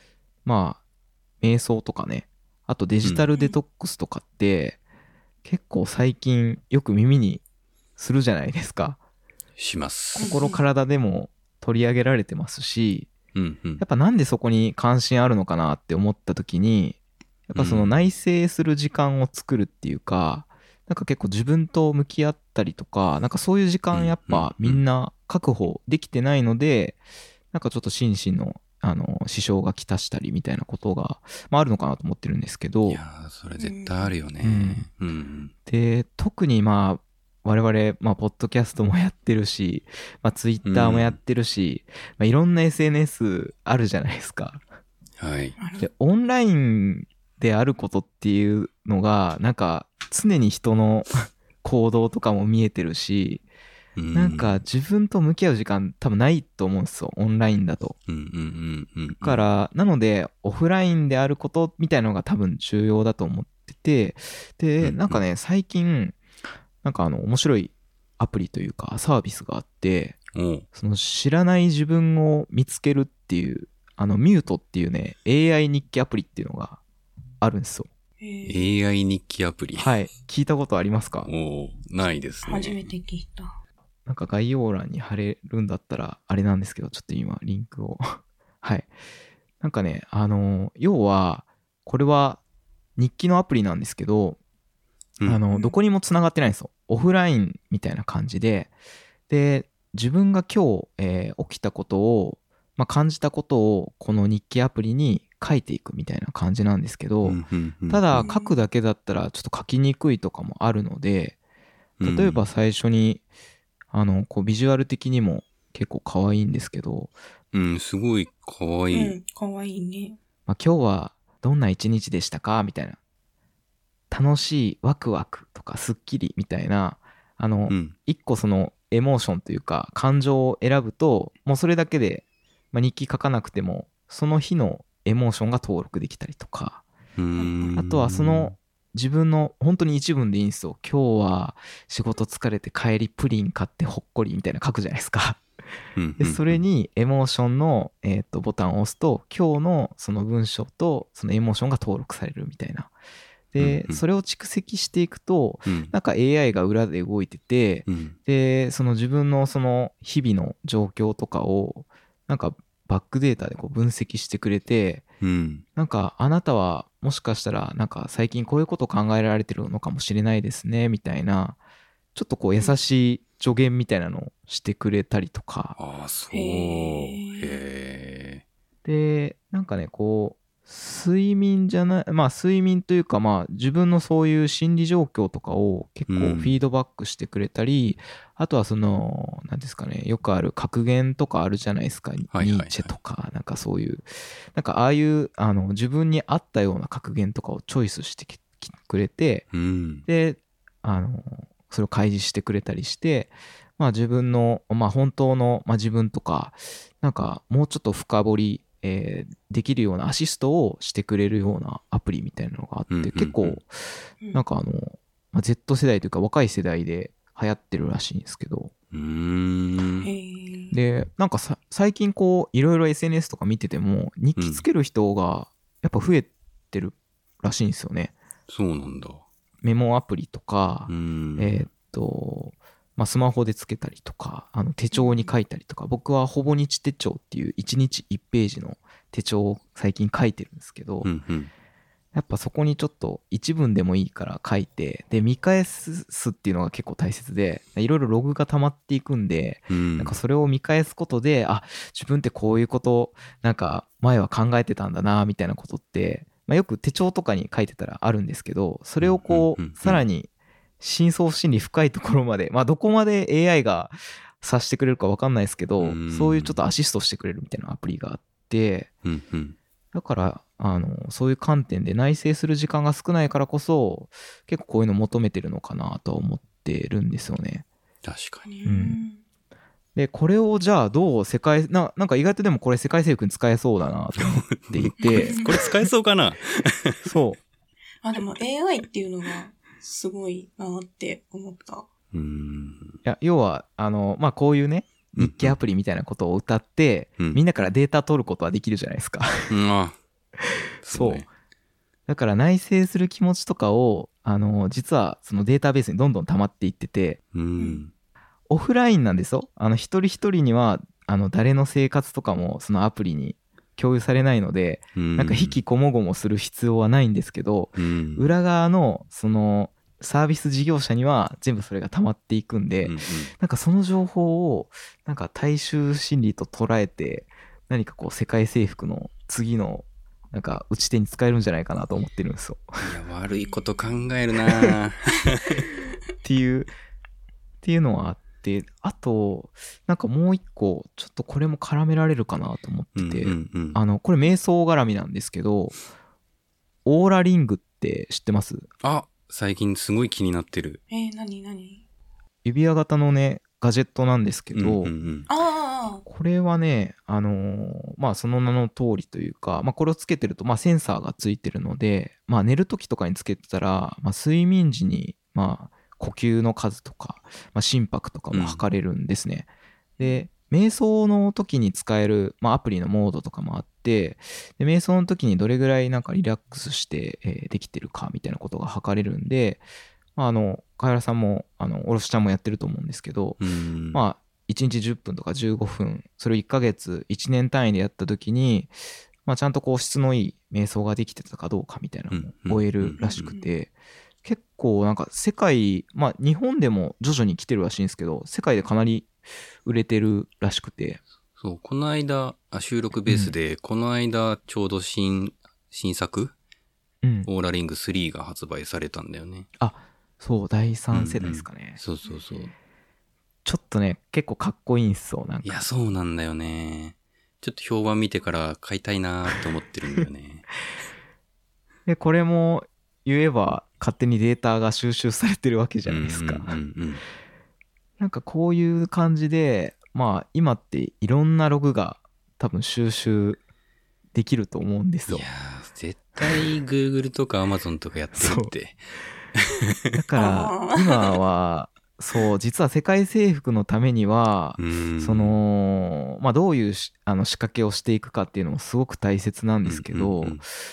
まあ瞑想とかねあとデジタルデトックスとかって、結構最近よく耳にするじゃないですかします。心体でも取り上げられてますしうんうんやっぱなんでそこに関心あるのかなって思った時にやっぱその内省する時間を作るっていうか、なんか結構自分と向き合ったりとかなんかそういう時間やっぱうんうみんんな確保できてないので、なんかちょっと心身のあの支障がきたしたりみたいなことが、まあ、あるのかなと思ってるんですけどいやーそれ絶対あるよね。うんうんで特にまあ我々、まあ、ポッドキャストもやってるし、まあ、ツイッターもやってるし、まあ、いろんな SNS あるじゃないですか。はい。でオンラインであることっていうのがなんか常に人の 行動とかも見えてるしうなんか、自分と向き合う時間多分ないと思うんですよオンラインだと。うんうんうんうん。だか、らなのでオフラインであることみたいのが多分重要だと思っててうんでうんなんかね最近なんかあの面白いアプリというかサービスがあっておうその知らない自分を見つけるっていうあのミュートっていうね AI 日記アプリっていうのがあるんですよ AI 日記アプリ。はい聞いたことありますかおうないですね。初めて聞いた。なんか概要欄に貼れるんだったらあれなんですけど、ちょっと今リンクを。 はい。なんかね、あの、要は、これは日記のアプリなんですけど、うんあの、どこにもつながってないんですよ。オフラインみたいな感じで、で、自分が今日、えー起きたことを、まあ、感じたことをこの日記アプリに書いていくみたいな感じなんですけど、うんうんうんただうん書くだけだったらちょっと書きにくいとかもあるので、例えば、最初に、あのこうビジュアル的にも結構可愛いんですけど、うん、うんすごい可う愛い。ん、かわいいね。まあ、今日はどんな一日でしたかみたいな楽しいワクワクとかスッキリみたいなあの、うん。一個そのエモーションというか感情を選ぶともうそれだけで、まあ、日記書かなくてもその日のエモーションが登録できたりとかうんあとはその、自分の本当に一文でいいんですよ今日は仕事疲れて帰りプリン買ってほっこりみたいな書くじゃないです か。うんでそれ、にエモーションの、えー、とボタンを押すと今日のその文章とそのエモーションが登録されるみたいな。うんでうんそれを蓄積していくとうんなんか AI が裏で動いててうんでその自分のその日々の状況とかをなんかバックデータでこう分析してくれてうん。なんかあなたはもしかしたらなんか最近こういうこと考えられてるのかもしれないですねみたいなちょっとこう優しい助言みたいなのをしてくれたりとか。ああ、そう。へーへえ。でなんかねこう睡眠じゃないまあ睡眠というかまあ自分のそういう心理状況とかを結構うフんィードバックしてくれたり、あとはその何ですかねよくある格言とかあるじゃないですか、はいはいニーチェとかなんかそういうなんかああいうあの自分に合ったような格言とかをチョイスしてききくれて、うん。であのそれを開示してくれたりして、まあ、自分の、まあ、本当の、まあ、自分とかなんかもうちょっと深掘り、えーできるようなアシストをしてくれるようなアプリみたいなのがあって、うんうんうん結構なんかあの、まあ、Z 世代というか若い世代で流行ってるらしいんですけどうーうんん。へえ。でなんかさ最近こういろいろ SNS とか見てても日記つける人がやっぱ増えてるらしいんですよね。そうなんだ。メモアプリとか、うん。えーっと、まあ、スマホでつけたりとかあの手帳に書いたりとか僕はほぼ日手帳っていう1日1ページの手帳を最近書いてるんですけど、うんうん。やっぱそこにちょっと一文でもいいから書いてで見返すっていうのが結構大切でいろいろログが溜まっていくんでうん。なんかそれを見返すことであ自分ってこういうことなんか前は考えてたんだなみたいなことって、まあ、よく手帳とかに書いてたらあるんですけどそれをこうんうんうんううんさらに深層心理深いところまで、まあ、どこまで AI が察してくれるか分かんないですけどうんそういうちょっとアシストしてくれるみたいなアプリがあってうんうん。だからあのそういう観点で内省する時間が少ないからこそ結構こういうの求めてるのかなとは思ってるんですよね。確かに。んでこれをじゃあどう世界ななんか意外とでもこれ世界征服に使えそうだなと思っていてこれ使えそうかな そうあ、でも AI っていうのがすごいなって思った。うーん。いや要はあのまあこういうね日記アプリみたいなことを歌って、うんみんなからデータ取ることはできるじゃないですか。うんあ そうねだから内省する気持ちとかを、あの、実はそのデータベースにどんどん溜まっていってて、うんオフラインなんですよ。あの、一人一人には、あの、誰の生活とかもそのアプリに共有されないので、ななんか引きこもごもする必要はないんですけど、裏裏側のそのサービス事業者には全部それが溜まっていくんで、なんかその情報をなんか大衆心理と捉えて何かこう世界征服の次のなんか打ち手に使えるんじゃないかなと思ってるんですよ。いや、悪いこと考えるなぁっていうっていうのはあってあとなんかもう一個ちょっとこれも絡められるかなと思うっんてて、うんうんあのこれ瞑想絡みなんですけどオーラリングって知ってますあ、最近すごい気になってる。えー、なになに指輪型のねガジェットなんですけど、うんうんああ、これはね、あのーまあその名の通りというか、まあ、これをつけてると、まあ、センサーがついてるので、まあ、寝る時とかにつけてたら、まあ、睡眠時に、まあ、呼吸の数とか、まあ、心拍とかも測れるんですね。で瞑想の時に使える、まあ、アプリのモードとかもあってで瞑想の時にどれぐらいなんかリラックスして、えーできてるかみたいなことが測れるんで、まあ、あのカエラさんもあのおろしちゃんもやってると思うんですけど、うんまあ、1日10分とか15分、それを1ヶ月、1年単位でやった時に、まあ、ちゃんとこう質のいい瞑想ができてたかどうかみたいなのうんも終えるらしくて、結構なんか世界、まあ、日本でも徐々に来てるらしいんですけど、世界でかなり売れてるらしくて、そう、この間、あ収録ベースで、この間、ちょうど新、新作、うん、オーラリング3が発売されたんだよね。そう、第3世代ですかね。そうそうそう。ちょっとね、結構かっこいいんすよ、なんいか。や、そうなんだよね。ちょっと評判見てから買いたいなーと思ってるんだよね。で、これも言えば勝手にデータが収集されてるわけじゃないですか。うんうんうんなんかこういう感じで、まあ今っていろんなログが多分収集できると思うんですうよんいや。ー絶対 Google とか Amazon とかやってるって。だかあら今は、そう、実は世界征服のためには、うんそ、の、まあどういうしあの仕掛けをしていくかっていうのもすごく大切なんですけど、うんうんうん